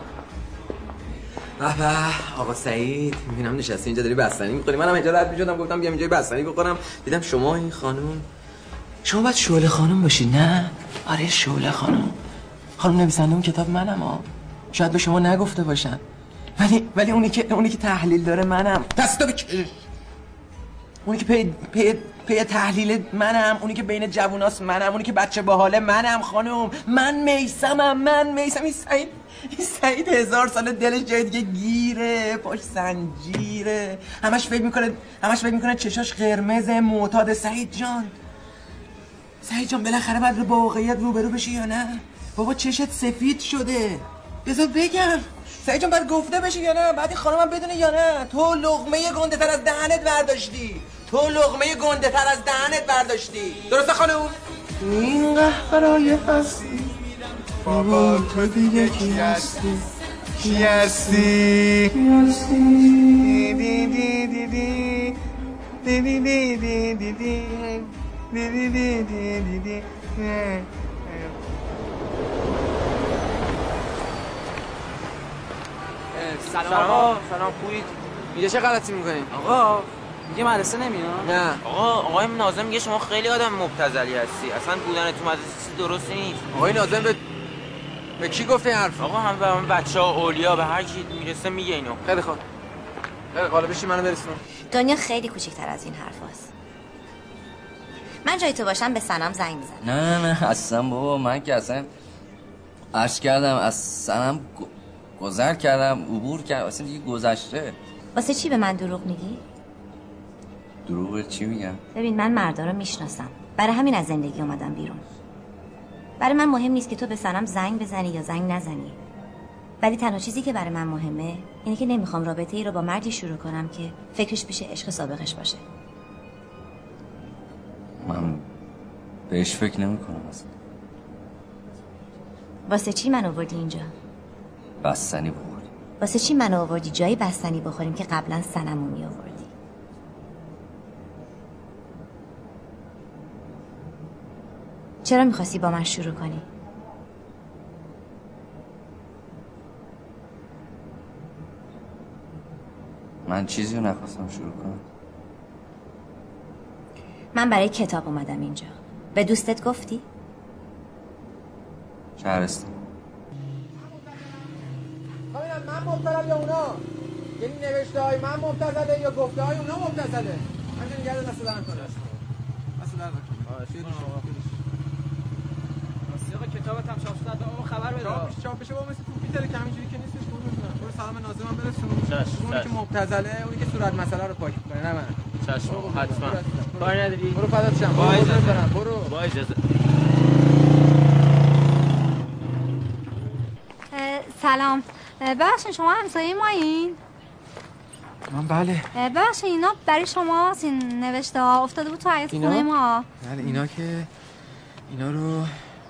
به آقا سعید می‌بینم نشستی اینجا داری بستنی می‌خوری. منم اینجا رد می‌شدم گفتم بیام اینجا بستنی بخورم. دیدم شما این خانم شما باید شعله خانم باشی نه؟ آره شعله خانم خانم نویسنده اون کتاب منم ها شاید به شما نگفته باشن. ولی ولی اونی که اونی که تحلیل داره منم. دستو بکش اونی که پی, پی, پی تحلیل منم اونی که بین جووناست منم اونی که بچه باحاله منم خانم من میسمم من میسم این سعید این سعید هزار سال دلش جای دیگه گیره پاش زنجیره همش فکر می‌کنه همش فکر می‌کنه چشاش قرمز معتاد. سعید جان. سعید جان بالاخره باید با واقعیت روبرو بشی یا نه؟ بابا چشت سفید شده. بذار بگم. سعید جان باید گفته بشی یا نه؟ بعد این خانمم بدونه یا نه؟ تو لغمه گنده تر از دهنت برداشتی. تو لغمه گنده تر از دهنت برداشتی درسته خانم این قهبرای هستی بابا تو دیگه کی هستی کی هستی هستی دی دی دی دی دی دی دی دی دی دی دی دی دی دی دی سلام سلام خوبید اینجا چه غلطی می‌کنیم آقا میگه مدرسه نمیاد؟ نه. آقا آقای ناظم میگه شما خیلی آدم مبتذلی هستی. اصلا بودن تو مدرسه درست نیست. آقای ناظم به به کی گفته این حرف؟ آقا هم به همه بچه ها اولیا به هر کی می‌رسه میگه اینو. خیلی خوب. خیلی حالا بشی منو برسون. دنیا خیلی کوچکتر از این حرف هست. من جای تو باشم به سنم زنگ می‌زنم نه نه اصلا بابا من که اصلا عرض کردم از سنم گذر کردم عبور کردم. اصلا دیگه گذشته. واسه چی به من دروغ میگی؟ دروغ چی میگم؟ ببین من مردا رو می‌شناسم. برای همین از زندگی اومدم بیرون. برای من مهم نیست که تو به سنم زنگ بزنی یا زنگ نزنی. ولی تنها چیزی که برای من مهمه اینه که نمی‌خوام رابطه ای رو با مردی شروع کنم که فکرش پیش عشق سابقش باشه. من بهش فکر نمی کنم اصلا. واسه چی من آوردی اینجا؟ بستنی بخور واسه چی من آوردی؟ جایی بستنی بخوریم که قبلا سنمو می آوردی چرا می‌خواستی با من شروع کنی؟ من چیزی رو نخواستم شروع کنم. من برای کتاب اومدم اینجا. به دوستت گفتی؟ شهرستان. من مبتلم یا اونا؟ یعنی نوشته های من مبتزله یا گفته های اونا مبتزله همچنین نگرد دست درم کنه دست درم آقا کتابت هم چاپ شده آقا خبر بده. چاپ بشه چاپ بشه با مثل کامپیوتر که همینجوری که نیستش قربونت برم برو سلام ناظمم برسون. چشم، اونی که چشم. مبتذله اونی که صورت مسئله رو پاک می‌کنه نه من. چشم حتما. کاری نداری؟ برو فدات شم. با برو اجازه. با اجازه. سلام. ببخشید شما همسایه ما این من بله. ببخشید اینا برای شما این نوشته ها. افتاده بود تو حیاط؟ خونه ما. بله اینا که اینا رو